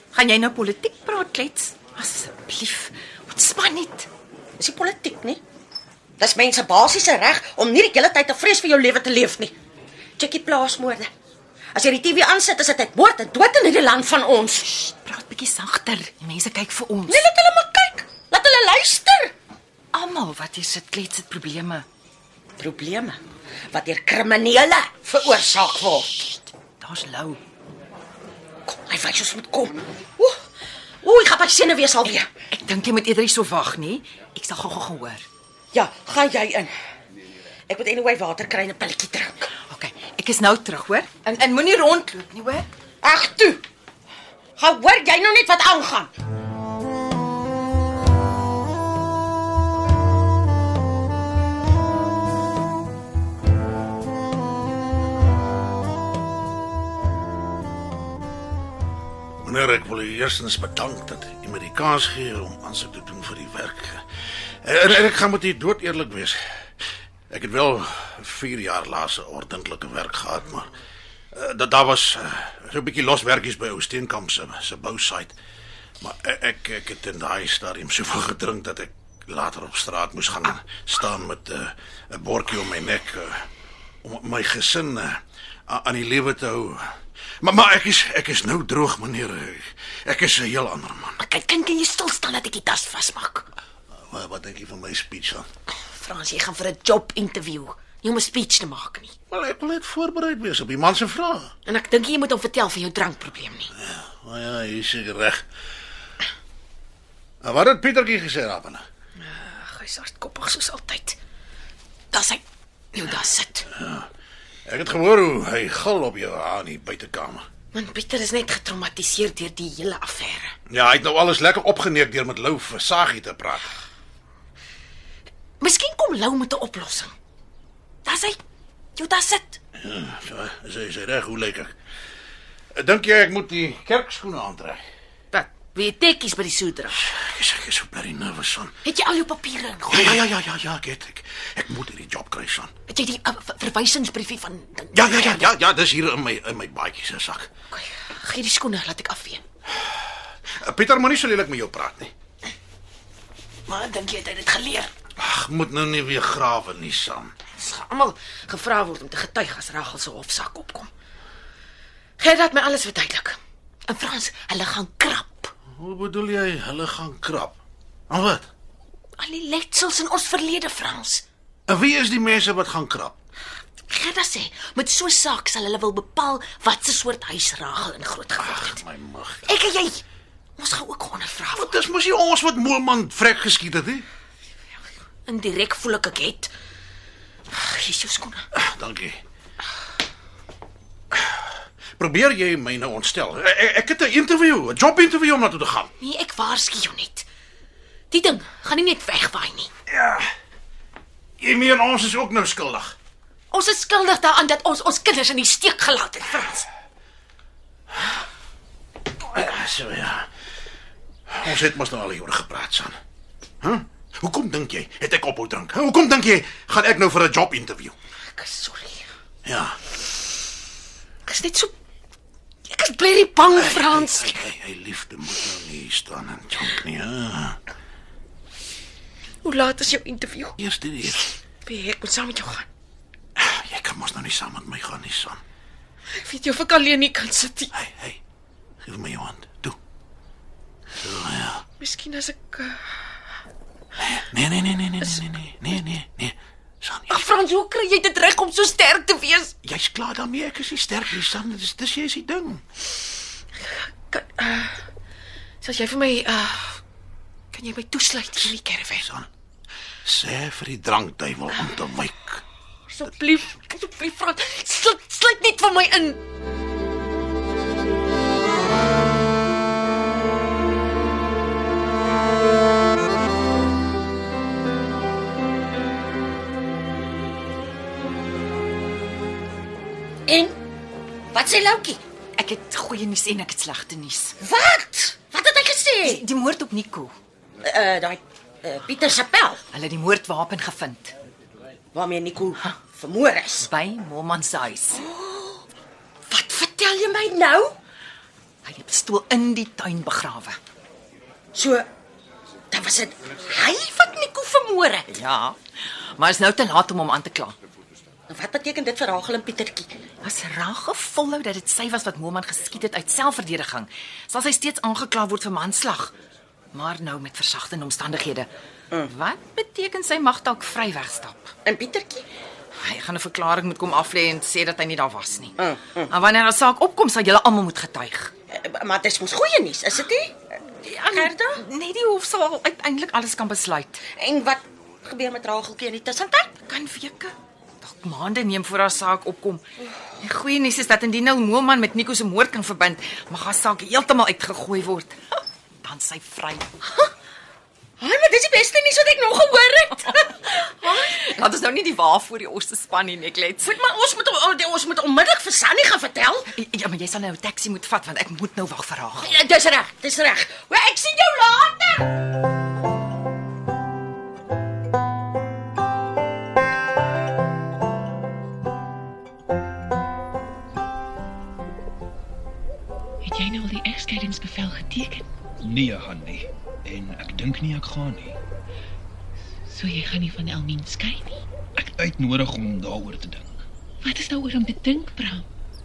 Gaan jy nou politiek praat klets? Asseblief, ontspan net. Dis nie politiek nie. Dis mense basiese reg om nie die hele tyd te vrees vir jou lewe te leef nie. Check die plaasmoorde. As jy die TV aansit, is dit net moord en dood in hierdie land van ons. Praat bietjie sagter. Die mense kyk vir ons. Nee, laat hulle maar kyk. Laat hulle luister. Almal wat hier sit klets het probleme. Probleme wat deur kriminele veroorsaak word. Daar's Lou. Kom, hy wys ons moet kom. Ooh. Ooh, ek gaan by sinne wees alweer. Ek dink jy moet eerder hierso wag, nê? Ek sal gou-gou gaan hoor. Ja, gaan jy in. Ek moet anyway water kry en 'n pilletjie drink. OK, ek is nou terug, hoor? En en moenie rondloop nie, hoor? Ag toe. Gaan hoor jy nou net wat aangaan. meer ek wil u eerstens bedank dat u my die kans gee om aansoek te doen vir die werk. En, en ek gaan met u dood eerlik wees. Ek het wel 4 jaar laas 'n ordentlike werk gehad, maar eh, dat daar was eh, so 'n bietjie loswerkies by ou Steenkamp se se bousite. Maar e- ek ek het in daai stadium soveel gedrink dat ek later op straat moes gaan staan met 'n uh, bordjie om my nek eh, om my gesin eh, a- aan die lewe te hou. Maar maar ek is ek is nou droog meneer. Ek is 'n heel ander man. Kyk, kind, kan jy stil staan dat ek die tas vasmaak? Wat, wat dink jy van my speech dan? Frans, jy gaan vir 'n job interview. Jy moet 'n speech te maak nie. Wel ek wil net voorbereid wees op die man se vrae. En ek dink jy moet hom vertel van jou drankprobleem nie. Maar ja, jy is seker reg. En wat het Pietertjie gesê daarvan? Ag, hy's hardkoppig soos altyd. Daar's hy. Nou daar sit. Ek het gehoor hoe hy gil op jou aan die buitekamer. Want Pieter is net getraumatiseer deur die hele affære. Ja, hy het nou alles lekker opgeneek deur met Lou vir Sagie te praat. Miskien kom Lou met 'n oplossing. Daar's hy. Jou daar sit. Ja, so, sy sê reg hoe lyk ek? Dink jy ek moet die kerkskoene aantrek? Wat? Wie het tekkies by die soedra? Ek is ek is so bly nervus son. Het jy al jou papiere ingooi? Ja ja ja ja ja, ja ek, het- ek ek moet hierdie job kry son. Het jy die uh, ver- verwysingsbriefie van ding? Ja ja ja ja ja, dis hier in my in my baadjie se sak. Okay, Gee die skoene, laat ek afvee. Eh, Pieter moenie so lelik met jou praat nie. Maar dink jy het hy dit geleer? Ag, moet nou nie weer grawe nie son. Ons gaan almal gevra word om te getuig as Ragel se hofsaak opkom. Gert het my alles verduidelik. In Frans, hulle gaan krap. Hoe bedoel jy hulle gaan krap? En wat? Al die letsels in ons verlede, Frans. En wie is die mense wat gaan krap? Gerda sê, met so 'n saak sal hulle wil bepaal wat se soort huis Ragel in groot geword het. My mag. Ek en jy, ons gaan ook ondervra. Wat word. dis mos nie ons wat Moelman vrek geskiet het nie. Indirek voel ek ek het. Ag, Hier is jou skoene. Ah, Dankie. Probeer jy my nou ontstel? Ek, ek het 'n interview, 'n jobinterview om na toe te gaan. Nee, ek waarsku jou net. Die ding gaan nie net wegwaai nie. Ja. Jy meen ons is ook nou skuldig. Ons is skuldig daaraan dat ons ons kinders in die steek gelaat het, Frans. Ja, so ja. Ons het mos nou al hieroor gepraat, San. Hæ? Hoekom dink jy het ek ophou drink? Hè? Hoekom dink jy gaan ek nou vir 'n jobinterview? Ek is sorry. Ja. Ek is net so Ek is bly bang, Frans. Hy, hy, hy liefde moet nou nie hier staan en chunk nie. Hè? Hoe laat is jou interview? Eers dit eers. Wie ek moet saam met jou gaan. Jy kan mos nou nie saam met my gaan nie, San. Ek weet jy of ek alleen nie kan sit nie. Hey, hey. Geef my jou hand. Toe. Zo, ja. Miskien as ek uh... Nee, nee, nee, nee, nee, nee, nee, nee, nee, nee. San, jy, Ag Frans, hoe kry jy dit reg om so sterk te wees? jy's klaar daarmee. Ek is nie sterk nie, San. Dis dis jy's die ding. Kan uh, sal jy vir my uh, kan jy my toesluit in die caravan? San. Sê vir die drankduiwel om te wyk. Asseblief, asseblief Frans, sluit sluit net vir my in. En wat sê Loukie? Ek het goeie nuus en ek het slegte nuus. Wat? Wat het hy gesê? Die, die moord op Nico. Uh Eh, daai uh, Pieter se pel Hulle het die moordwapen gevind waarmee Nico vermoor is. by Momman se huis. Wat vertel jy my nou? Hy het die pistool in die tuin begrawe. So dan was dit hy wat Nico vermoor het. Ja. Maar is nou te laat om hom aan te kla. Nou wat beteken dit vir Rachel en Pietertjie? As Rag gevolhou nou dat dit sy was wat Momman geskiet het uit selfverdediging, sal sy steeds aangekla word vir manslag, maar nou met versagtende omstandighede. Wat beteken sy mag dalk vry wegstap? En Pietertjie? Hy gaan 'n verklaring moet kom aflê en sê dat hy nie daar was nie. En wanneer haar saak opkom, sal julle almal moet getuig. Uh, maar dis mos goeie nuus, is dit nie? Ja, Gerda? Net Nee, die hof sal uiteindelik alles kan besluit. En wat gebeur met Racheltjie in die tussentyd? Kan weke, dalk maande neem voor haar saak opkom. Die goeie nuus is dat indien nou Moelman met Nico se moord kan verbind, mag haar saak heeltemal uitgegooi word. Dan sy vry. Haai, maar dis die beste nuus wat ek nog gehoor het. Laat ons nou nie die wa voor die osse span nie, Neklet. Moet maar ons moet om- oh, ons moet onmiddellik vir Sunny gaan vertel. Ja, maar jy sal nou 'n taxi moet vat want ek moet nou wag vir haar. Ja, Dis reg, dis reg. Wel, Ek sien jou later. Het jy nou al die egskeidingsbevel geteken? Nee, gaan nie. En ek dink nie ek gaan nie. So jy gaan nie van Elmien skei nie. Ek uitnodig om daaroor te dink. Wat is nou oor om te dink, Bram?